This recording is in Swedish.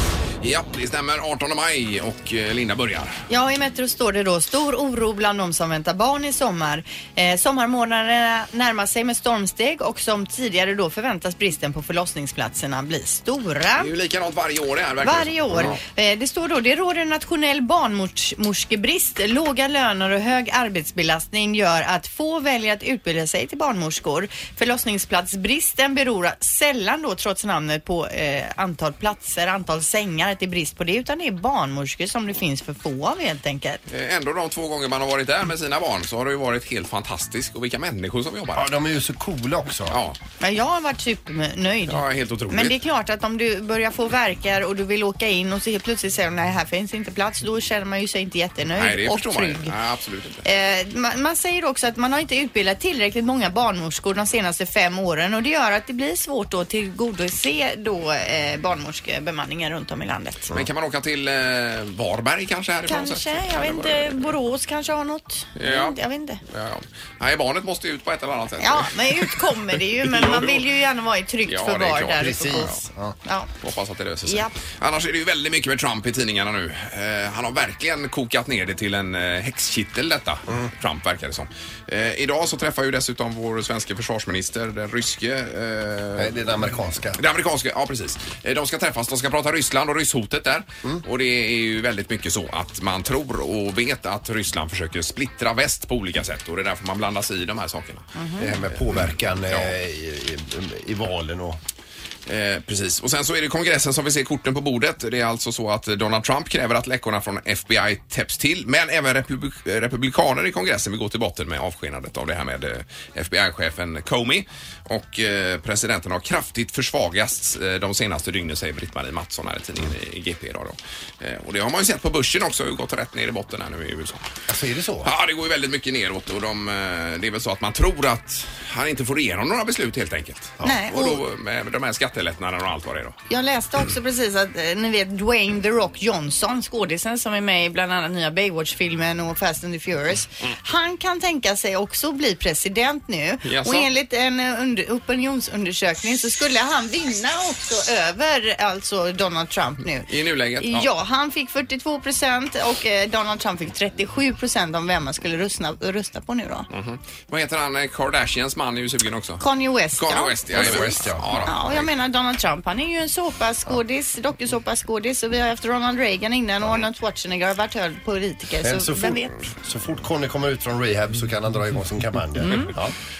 Ja, det stämmer. 18 maj och eh, Linda börjar. Ja, i Metro står det då stor oro bland de som väntar barn i sommar. Eh, sommarmånaderna närmar sig med stormsteg och som tidigare då förväntas bristen på förlossningsplatserna bli stora. Det är ju likadant varje år det här. verkligen. Varje år. Eh, Det står då, det råder en nationell barnmorskebrist. Låga löner och hög arbetsbelastning gör att få väljer att utbilda sig till barnmorskor. Förlossningsplatsbristen beror sällan då trots namnet på eh, antal platser, antal sängar, att det är brist på det, utan det är barnmorskor som det finns för få av helt enkelt. Eh, Ändå de två gånger man har varit där med sina barn så har det ju varit helt fantastiskt. Och vilka människor som jobbar. Ja, de är ju så coola också. Ja, Men jag har varit supernöjd. ja helt otroligt. Men det är klart att om du börjar få verkar och du vill åka in och så helt plötsligt säger de nej här finns inte plats, då känner man ju sig inte jättenöjd Nej, det och förstår man ju. trygg. Nej, absolut inte. Eh, man, man säger också att man har inte utbildat tillräckligt många barnmorskor de senaste fem åren och det gör att det blir svårt då att tillgodose då eh, barnmorskebemanningen runt om i landet. Men kan man åka till eh, Varberg kanske härifrån? Kanske, sen? jag Kan vet det vara- inte, Borås kanske har något? Mm, Ja. Jag vet inte. Ja, ja. Nej, barnet måste ju ut på ett eller annat sätt. Ja, men ut kommer det ju, men Ja, man jo. vill ju gärna vara i tryggt Ja, det är förvar klart. där ute på... Precis. Ja. Ja. Hoppas att det löser sig. Japp. Annars är det ju väldigt mycket med Trump i tidningarna nu. Eh, han har verkligen kokat ner det till en eh, häxkittel detta. Trump verkar det som. Eh, idag så träffar ju dessutom vår svenska försvarsminister, den ryske... Eh, Nej, det är det amerikanska. det amerikanska, ja precis. Eh, De ska träffas, de ska prata Ryssland och rysshotet där. Och det är ju väldigt mycket så att man tror och vet att Ryssland försöker splittra väst på olika sätt och det är därför man blandar sig i de här sakerna. Det här med påverkan eh, i, i, i valen och... Eh, precis. Och sen så är det kongressen som vi ser korten på bordet. Det är alltså så att Donald Trump kräver att läckorna från FBI täpps till. Men även republik eh, republikaner i kongressen vill gå till botten med avskedandet av det här med eh, FBI-chefen Comey. Och eh, presidenten har kraftigt försvagats eh, de senaste dygnen säger Britt-Marie Mattsson här i tidningen i- i GP idag då. Eh, och det har man ju sett på börsen också, har ju gått rätt ner i botten här nu i USA. Alltså är det så? Ja, det går ju väldigt mycket neråt och de, eh, det är väl så att man tror att han inte får igenom några beslut helt enkelt. Nej, och då med de här skattelättnaderna och allt vad det är då. Jag läste också precis att eh, ni vet Dwayne The Rock Johnson, skådisen som är med i bland annat nya Baywatch-filmen och Fast and the Furious. Han kan tänka sig också bli president nu. Jaså? Och enligt en eh, under, opinionsundersökning så skulle han vinna också över alltså Donald Trump nu. I nuläget? Ja, han fick 42 procent och eh, Donald Trump fick 37 procent om vem man skulle rösta, rösta på nu då. Mhm. Vad heter han? eh, Kardashians man är ju sugen också. Kanye West. Kanye West, ja. Precis. Kanye West, ja. Ja, då. Ja, och jag menar Donald Trump, han är ju en såpaskådis, dokusåpaskådis och vi har haft Ronald Reagan innan och Arnold Schwarzenegger har varit hög politiker, Men så Eh, så, vem fort, vet? så fort Conny kommer ut från rehab så kan han dra igång sin kampanj. Mm. Ja.